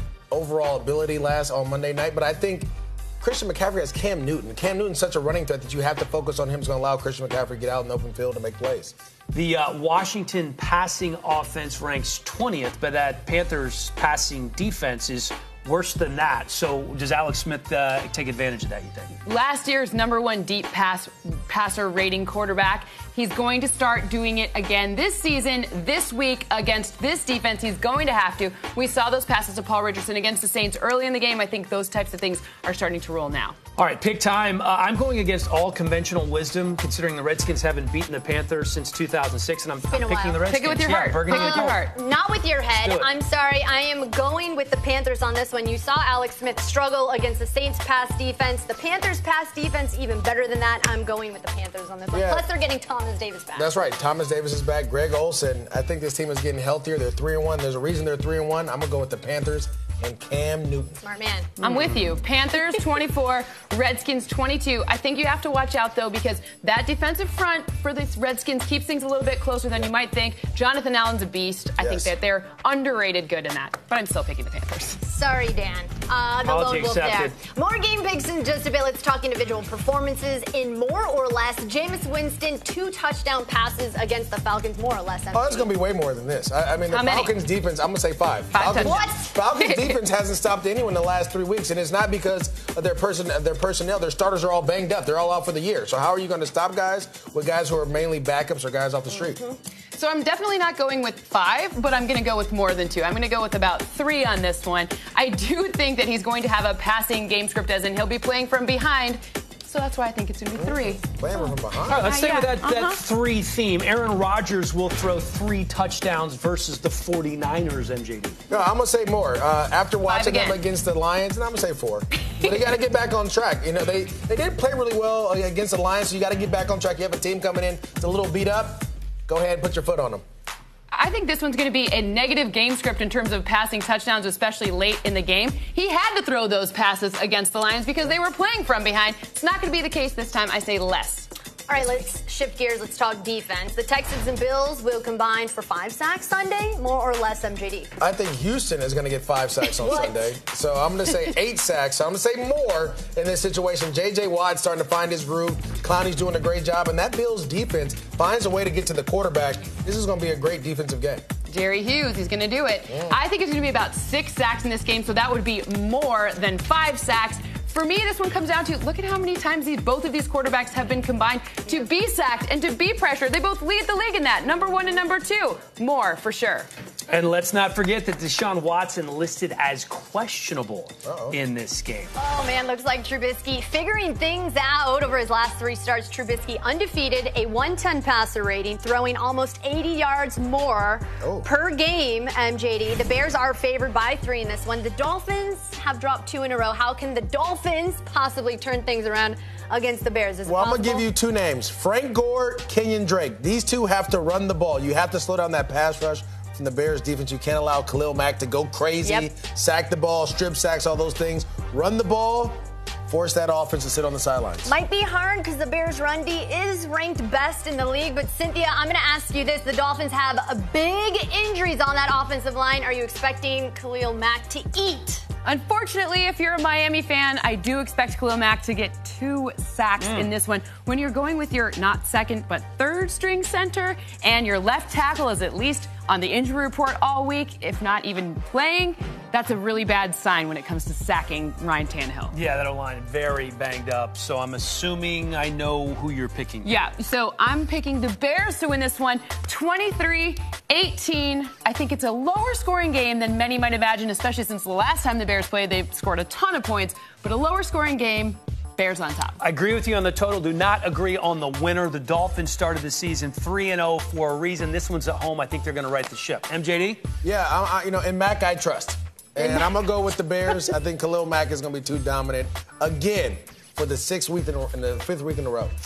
overall ability last on Monday night, but I think Christian McCaffrey has Cam Newton. Cam Newton's such a running threat that you have to focus on him. Is going to allow Christian McCaffrey to get out in the open field and make plays. The uh, Washington passing offense ranks 20th, but that Panthers passing defense is worse than that. So does Alex Smith uh, take advantage of that, you think? Last year's number one deep pass passer rating quarterback. He's going to start doing it again this season, this week against this defense. He's going to have to. We saw those passes to Paul Richardson against the Saints early in the game. I think those types of things are starting to roll now. All right, pick time. Uh, I'm going against all conventional wisdom, considering the Redskins haven't beaten the Panthers since 2006, and I'm, I'm picking the Redskins. Pick it with your yeah, heart. Burgundy Pick it with your heart. Not with your head. I'm sorry. I am going with the Panthers on this one. You saw Alex Smith struggle against the Saints pass defense. The Panthers pass defense even better than that. I'm going with the Panthers on this one. Yeah. Plus, they're getting Thomas Davis back. That's right. Thomas Davis is back. Greg Olsen. I think this team is getting healthier. They're three and one. There's a reason they're three and one. I'm gonna go with the Panthers and Cam Newton. Smart man. I'm with you. Panthers 24, Redskins 22. I think you have to watch out though because that defensive front for the Redskins keeps things a little bit closer than you might think. Jonathan Allen's a beast. I think that they're underrated good in that, but I'm still picking the Panthers. Sorry, Dan. Uh, the Apology lone wolf there. More game picks in just a bit. Let's talk individual performances in more or less. Jameis Winston, two touchdown passes against the Falcons, more or less. Oh, that's gonna be way more than this. I, I mean, the How many? Falcons defense. I'm gonna say five. Five Falcons, touchdowns. Falcons defense hasn't stopped anyone the last three weeks, and it's not because of their person, of their personnel. Their starters are all banged up. They're all out for the year. So how are you going to stop guys with guys who are mainly backups or guys off the street? So I'm definitely not going with five, but I'm going to go with more than two. I'm going to go with about three on this one. I do think that he's going to have a passing game script, as in he'll be playing from behind. So that's why I think it's going to be three. Playing from behind. All right, let's Uh, stay with yeah, that, that uh-huh. three theme. Aaron Rodgers will throw three touchdowns versus the 49ers, MJD. No, I'm gonna say more. Uh, after watching them against the Lions, and I'm gonna say four. but they got to get back on track. You know, they they didn't play really well against the Lions, so you got to get back on track. You have a team coming in, it's a little beat up. Go ahead and put your foot on them. I think this one's going to be a negative game script in terms of passing touchdowns, especially late in the game. He had to throw those passes against the Lions because they were playing from behind. It's not going to be the case this time. I say less. All right, let's shift gears. Let's talk defense. The Texans and Bills will combine for five sacks Sunday, more or less MJD. I think Houston is going to get five sacks on Sunday. So I'm going to say eight sacks. So I'm going to say more in this situation. J.J. Watt's starting to find his groove. Clowney's doing a great job. And that Bills defense finds a way to get to the quarterback. This is going to be a great defensive game. Jerry Hughes, he's going to do it. I think it's going to be about six sacks in this game, so that would be more than five sacks. For me, this one comes down to look at how many times these both of these quarterbacks have been combined to be sacked and to be pressured. They both lead the league in that. Number one and number two. More for sure. And let's not forget that Deshaun Watson listed as questionable in this game. Oh man, looks like Trubisky figuring things out over his last three starts. Trubisky undefeated, a 110 passer rating, throwing almost 80 yards more Oh. per game. MJD. The Bears are favored by three in this one. The Dolphins have dropped two in a row. How can the Dolphins possibly turn things around against the Bears? Is Well, I'm going to give you two names Frank Gore, Kenyan Drake. These two have to run the ball. You have to slow down that pass rush from the Bears defense. You can't allow Khalil Mack to go crazy, Yep. sack the ball, strip sacks, all those things. Run the ball, force that offense to sit on the sidelines. Might be hard because the Bears' run D is ranked best in the league. But Cynthia, I'm going to ask you this: the Dolphins have a big injuries on that offensive line. Are you expecting Khalil Mack to eat? Unfortunately, if you're a Miami fan, I do expect Khalil Mack to get two sacks in mm. this one. When you're going with your not second but third string center, and your left tackle is at least on the injury report all week, if not even playing, that's a really bad sign when it comes to sacking Ryan Tannehill. Yeah, that line very banged up. So I'm assuming I know who you're picking. Yeah, so I'm picking the Bears to win this one 23 18. I think it's a lower scoring game than many might imagine, especially since the last time the Bears played, they scored a ton of points, but a lower scoring game, Bears on top. I agree with you on the total. Do not agree on the winner. The Dolphins started the season 3 and 0 for a reason. This one's at home. I think they're going to right the ship. MJD? Yeah, I, I, you know, in Mack, I trust, and I'm gonna go with the Bears. I think Khalil Mack is gonna be too dominant again for the sixth week in, in the fifth week in a row.